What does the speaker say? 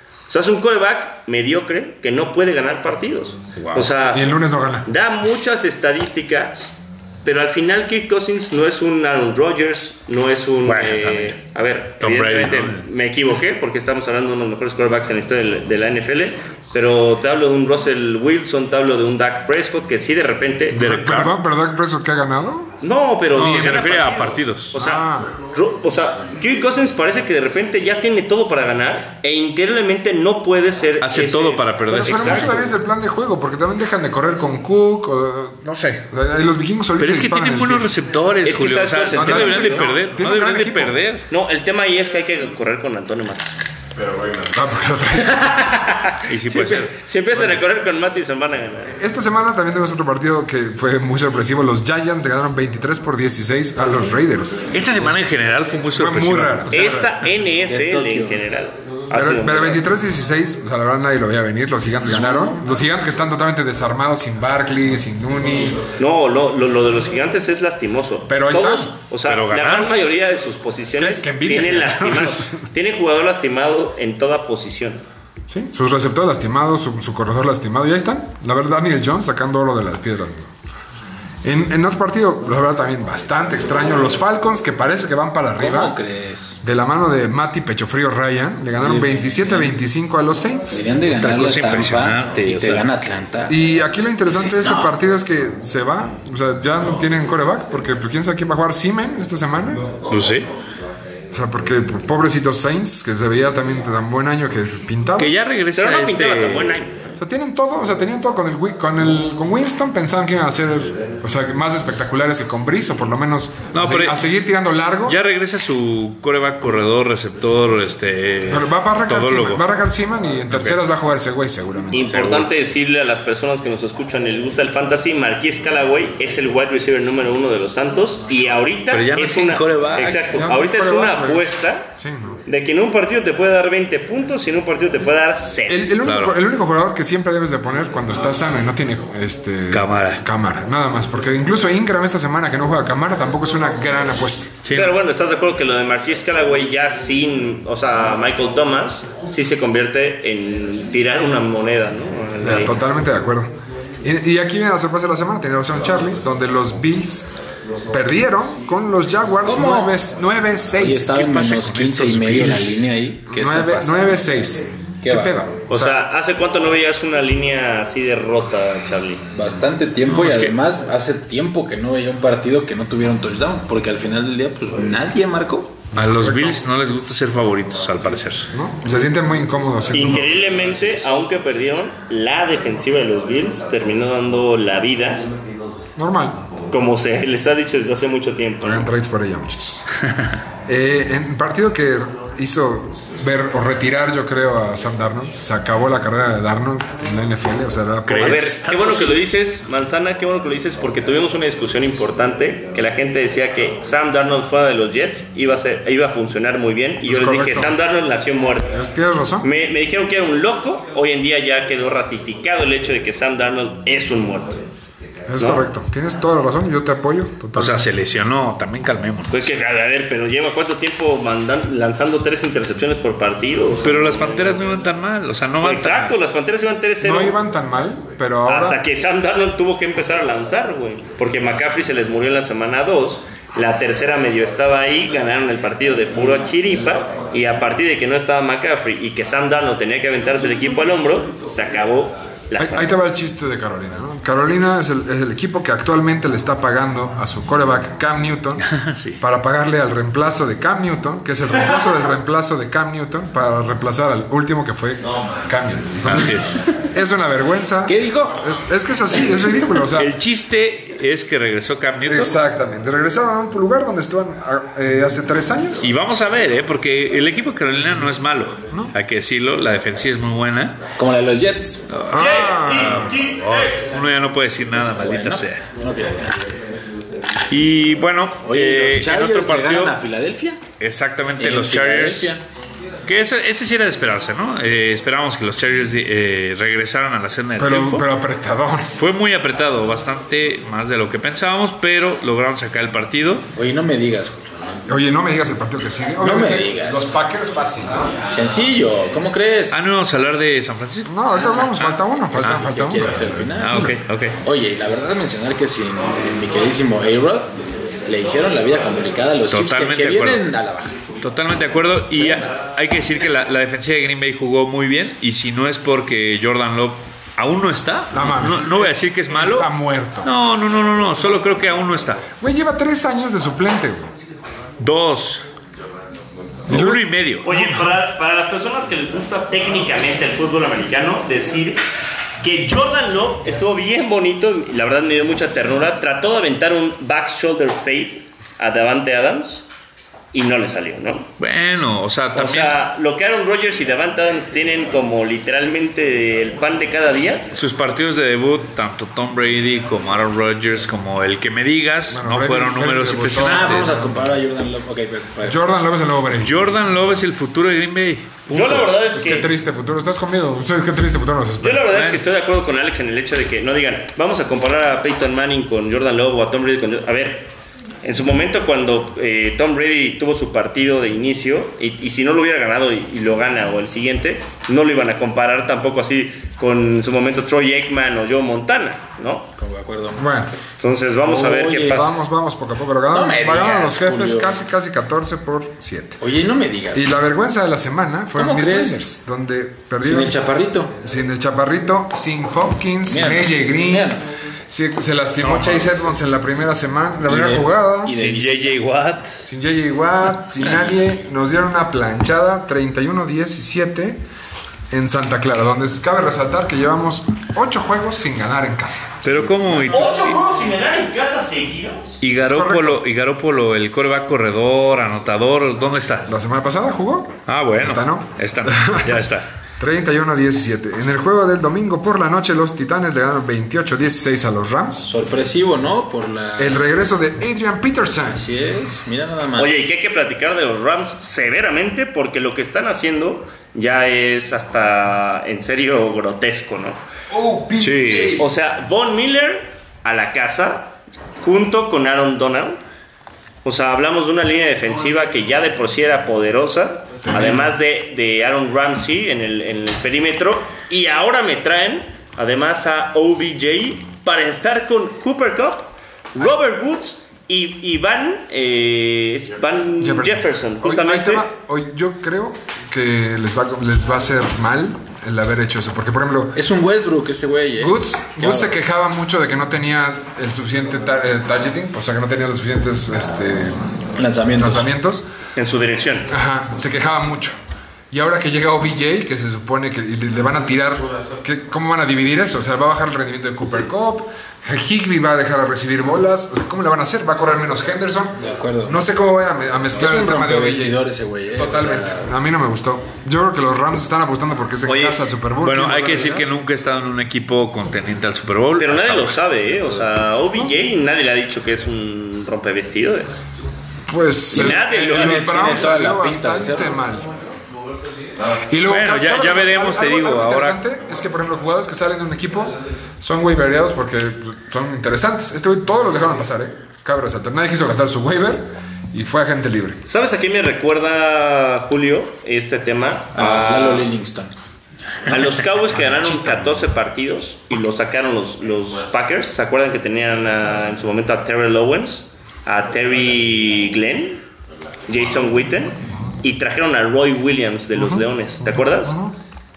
O sea, es un coreback mediocre que no puede ganar partidos. Wow. O sea, Y el lunes no gana. da muchas estadísticas, pero al final Kirk Cousins no es un Aaron Rodgers, no es un... Bueno, eh, también. a ver, Tom evidentemente Brady, ¿no? me equivoqué porque estamos hablando de uno de los mejores quarterbacks en la historia del- de la NFL, pero te hablo de un Russell Wilson, te hablo de un Dak Prescott que sí de repente... De- Perdón, perdón, preso que ha ganado. No, pero... No, ni se gana refiere a partidos. O sea, Ah. Ru- o sea, Kirk Cousins parece que de repente ya tiene todo para ganar e internamente no puede ser... Hace ese- todo para perder. Pero, pero mucho también es el plan de juego, porque también dejan de correr con Cook, o, no sé. O sea, los vikingos solito Pero es que disparan tienen el buenos pie. receptores, Es que Julio. O sabes sea, cuál es el no tema. deberían de No, perder. tiene No un gran deberían de equipo. perder. No, el tema ahí es que hay que correr con Antonio Matos. Ah, porque lo traes. Y sí puede Siempre- ser. Si empiezan a correr con Mattison van a ganar. Esta semana también tuvimos otro partido que fue muy sorpresivo. Los Giants le ganaron 23 por 16 a los Raiders. Esta semana en general fue muy Fue sorpresiva. muy raro. Esta de NFL Tokio. en general. Ah, ha Pero, sido pero muy 23-16, o sea, la verdad nadie lo veía venir. Los gigantes ganaron. Los gigantes que están totalmente desarmados, sin Barkley, sin Nuni. rara. No, no, lo, lo de los gigantes es lastimoso. Pero ahí Todos, están. O sea, Pero la ganaron. gran mayoría de sus posiciones Qué- qué envidia tienen que lastimados. Tienen jugador lastimado en toda posición. ¿sí? Sus receptores lastimados, su, su corredor lastimado. Y ahí están. La verdad, Daniel Jones sacando oro de las piedras. En, en otro partido, la verdad también bastante extraño. Los Falcons, que parece que van para arriba. ¿Cómo crees? De la mano de Mati Pechofrío Ryan, le ganaron 27-25 a los Saints. Deberían de ganar la cosa Tampa impresionante, y o te sea. gana Atlanta. Y aquí lo interesante ¿Qué de es este esto? partido es que se va, o sea, ya no tienen coreback, porque pues, quién sabe quién va a jugar Simen esta semana. Pues sí. O sea, porque pues, pobrecitos Saints, que se veía también tan buen año que pintaba. Que ya regresa Pero no este... pintaba tan buen año. O sea, tienen todo, o sea, tenían todo con el Wi- con el con Winston pensaban que iban a ser, o sea, más espectaculares que con Brice o por lo menos No, a, se- pero- a seguir tirando largo. Ya regresa su coreback, corredor, receptor, este... pero va a arrancar todólogo. Seaman, va a arrancar Seaman y en terceras va a jugar ese güey seguramente. Importante decirle a las personas que nos escuchan y les gusta el fantasy, Marquis Callaway es el wide receiver número uno de los Santos y ahorita Pero ya no es tiene una coreback. exacto, Ya no ahorita tiene es una coreback, güey. apuesta Sí, no. de que en un partido te puede dar 20 puntos y en un partido te puede dar 0. El, el único, Claro. el único jugador que siempre debes de poner cuando estás sano y no tiene este, Cámara. cámara, nada más. Porque incluso Ingram esta semana que no juega cámara tampoco es una gran apuesta. Sí, Pero bueno, ¿estás de acuerdo que lo de Marquis Callaway ya sin, o sea, Michael Thomas, sí se convierte en tirar una moneda, ¿no? Ya, Ahí. Totalmente de acuerdo. Y, y aquí viene la sorpresa de la semana, tenía razón Charlie, donde los Bills perdieron con los Jaguars ¿Cómo? 9-6. Y estaba ¿qué en pasa menos con 15 y estos medio la Bills? línea ahí. ¿Qué está Nueve- pasando? 9-6. ¿Qué, Qué va. pedo? O sea, ¿hace cuánto no veías una línea así de rota, Charlie? Bastante tiempo y además hace tiempo que no veía un partido que no tuviera un touchdown. Porque al final del día, pues nadie marcó. A los Bills no les gusta ser favoritos, al parecer. ¿no? Se sienten muy incómodos. siendo Increíblemente, aunque perdieron, la defensiva de los Bills terminó dando la vida, Normal. como se les ha dicho desde hace mucho tiempo. Hagan trades para ella, muchachos. Eh, en partido que hizo ver o retirar, yo creo, a Sam Darnold, se acabó la carrera de Darnold en la NFL. O sea, era A ver, ¿Crees? qué bueno que lo dices, Manzana, qué bueno que lo dices, porque tuvimos una discusión importante que la gente decía que Sam Darnold fuera de los Jets iba a, ser, iba a funcionar muy bien. Y yo Es les dije, correcto. Sam Darnold nació muerto. Tienes razón. Me, me dijeron que era un loco, hoy en día ya quedó ratificado el hecho de que Sam Darnold es un muerto. Es ¿No? correcto. Tienes toda la razón. Yo te apoyo. O Totalmente. sea, se lesionó, también calmemos. Pues que, a ver, pero lleva cuánto tiempo mandan- lanzando tres intercepciones por partido. Pero las panteras no iban tan mal, o sea, no van tan- Exacto, las Panteras iban 3-0. no iban tan mal, pero ahora. Hasta que Sam Darnold tuvo que empezar a lanzar, güey. Porque McCaffrey se les murió en la semana 2. La tercera medio estaba ahí, ganaron el partido de puro chiripa. Y a partir de que no estaba McCaffrey y que Sam Darnold tenía que aventarse el equipo al hombro, se acabó la Ahí, ahí te va el chiste de Carolina. ¿no? Carolina es el, es el equipo que actualmente le está pagando a su coreback Cam Newton Sí. para pagarle al reemplazo de Cam Newton, que es el reemplazo del reemplazo de Cam Newton, para reemplazar al último que fue Cam Newton. Así es. Es una vergüenza. ¿Qué dijo? Es, es que es así, es ridículo. O sea, El chiste es que regresó Cam Newton. exactamente. Regresaron a un lugar donde estaban a- eh, hace tres años. Y vamos a ver, ¿eh? porque el equipo de Carolina no es malo, hay que decirlo, la defensiva es muy buena. Como la de los Jets. Ah, oh, uno ya no puede decir nada, maldita Bueno. sea. Ok. Y bueno, Oye, eh, los en Chargers otro le ganan partido, a Filadelfia. exactamente en los Chargers. Filadelfia. Que ese, ese sí era de esperarse, ¿no? Eh, esperábamos que los Chargers eh, regresaran a la senda de Pero, triunfo. pero apretador. Fue muy apretado, bastante más de lo que pensábamos, pero lograron sacar el partido. Oye, no me digas, Julio. Oye, no me digas el partido que sigue. me digas. Los Packers fácil, ¿no? Sencillo, ¿cómo crees? Ah, no vamos a hablar de San Francisco. No, ahorita vamos, falta uno, falta, ah, falta ¿Qué uno. quieres hacer al final? Ah, ok, ok. Oye, y la verdad es mencionar que sin eh, mi queridísimo A-Rod le hicieron la vida complicada a los Chiefs que- Totalmente que, de acuerdo. vienen a la baja. Totalmente de acuerdo. Y ha- hay que decir que la, la defensiva de Green Bay jugó muy bien. Y si no es porque Jordan Love aún no está, No mames. no, no voy a decir que es malo. Está muerto. No, no, no, no, no. Solo creo que aún no está. Güey, lleva tres años de suplente, güey. Dos. Uno y medio. Oye, para, para las personas que les gusta técnicamente el fútbol americano, decir que Jordan Love estuvo bien bonito, y la verdad me dio mucha ternura, trató de aventar un back shoulder fade a Davante Adams y no le salió, ¿no? Bueno, o sea, O también sea, lo que Aaron Rodgers y Davante Adams tienen como literalmente el pan de cada día. sus partidos de debut, tanto Tom Brady como Aaron Rodgers, como el que me digas, Bueno, no Brady- fueron Brady números debutó. Ah, impresionantes. vamos a comparar a Jordan Love. Ok, pero- pero- Jordan Love es el nuevo Brady. Jordan Love es el futuro de Green Bay. Punto. Yo la verdad es Es que... que triste futuro. ¿Estás conmigo? Ustedes qué triste futuro nos Yo espera. la verdad es que estoy de acuerdo con Alex en el hecho de que no digan, vamos a comparar a Peyton Manning con Jordan Love o a Tom Brady con... A ver, en su momento cuando eh, Tom Brady tuvo su partido de inicio y, y si no lo hubiera ganado y, y lo gana o el siguiente, no lo iban a comparar tampoco así con en su momento Troy Aikman o Joe Montana, ¿no? como de acuerdo. Bueno, Entonces vamos a ver qué Oye, pasa. vamos, vamos poco a poco. Pero ganaron, No me ganaron digas, los jefes Julio. casi, casi 14 por 7. Oye, no me digas. Y la vergüenza de la semana fue ¿Cómo mis crees? Niners, donde perdieron. Sin el chaparrito. Sin el chaparrito, sin Hopkins, sin Mierda. AJ Green. Mierda. Sí, se lastimó No, Chase Edmonds en la primera semana, la primera de- jugada. y de- Sin JJ Watt. Sin JJ Watt, sin nadie. Nos dieron una planchada 31-17 en Santa Clara, donde cabe resaltar que llevamos 8 juegos sin ganar en casa. Pero como y, ¿Ocho juegos sin ganar en casa seguidos? y Garópolo, y Garópolo, el coreback corredor, anotador, ¿dónde está? La semana pasada jugó Ah, bueno. Esta no. Esta no, ya está. 31-17. En el juego del domingo por la noche, los Titanes le ganaron 28-16 a los Rams. Sorpresivo, ¿no? Por la. El regreso de Adrian Peterson. Así es, mira nada más. Oye, y que hay que platicar de los Rams severamente porque lo que están haciendo ya es hasta en serio grotesco, ¿no? Oh, P- Sí. O sea, Von Miller a la casa junto con Aaron Donald. O sea, hablamos de una línea defensiva que ya de por sí era poderosa, además de, de Aaron Ramsey en el, en el perímetro. Y ahora me traen, además, a OBJ para estar con Cooper Cup, Robert Woods y, y Van, eh, es Van Jefferson, Hoy- ahí justamente. te va. Hoy yo creo que les va, les va a hacer mal el haber hecho eso. Porque, por ejemplo, Es un Westbrook ese güey, ¿eh? Goods, Claro. Goods se quejaba mucho de que no tenía el suficiente tar- eh, targeting, o sea, que no tenía los suficientes este, Lanzamientos. lanzamientos. en su dirección. Ajá, se quejaba mucho. Y ahora que llega OBJ, que se supone que le le van a tirar, ¿qué- ¿cómo van a dividir eso? O sea, va a bajar el rendimiento de Cooper Cup, Higby va a dejar de recibir bolas, o sea, ¿cómo le van a hacer? ¿Va a correr menos Henderson? De acuerdo. No sé cómo van a, me- a Es mezclar un el tema de rompevestidor OBJ. ese güey. eh, Totalmente. o sea, A mí no me gustó. Yo creo que los Rams están apostando porque es en Oye, casa el Super Bowl. Bueno, ¿Quién hay va que a decir que ganar? nunca he estado en un equipo contendiente al Super Bowl. Pero nadie Hasta lo ahora. sabe, ¿eh? O sea, OBJ nadie le ha dicho que es un rompevestidores. Pues Y el- nadie lo- los tiene Browns toda la salió pista de bastante hacerlo. mal. Y luego, Bueno, ya- ¿sabes? ya veremos, te Algo- digo, algo ahora- interesante es que, por ejemplo, jugadores que salen de un equipo son waivereados porque son interesantes. Este güey todos los dejaron pasar, ¿eh? Cabe resaltar. Nadie quiso gastar su waiver y fue agente libre. ¿Sabes a quién me recuerda, Julio, este tema? A Ah, Lalo Livingston. A los Cowboys que ganaron 14 partidos y lo sacaron los, los Packers. ¿Se acuerdan que tenían a- en su momento a Terrell Owens, a Terry Glenn, Jason Witten y trajeron a Roy Williams de los Leones? ¿Te acuerdas?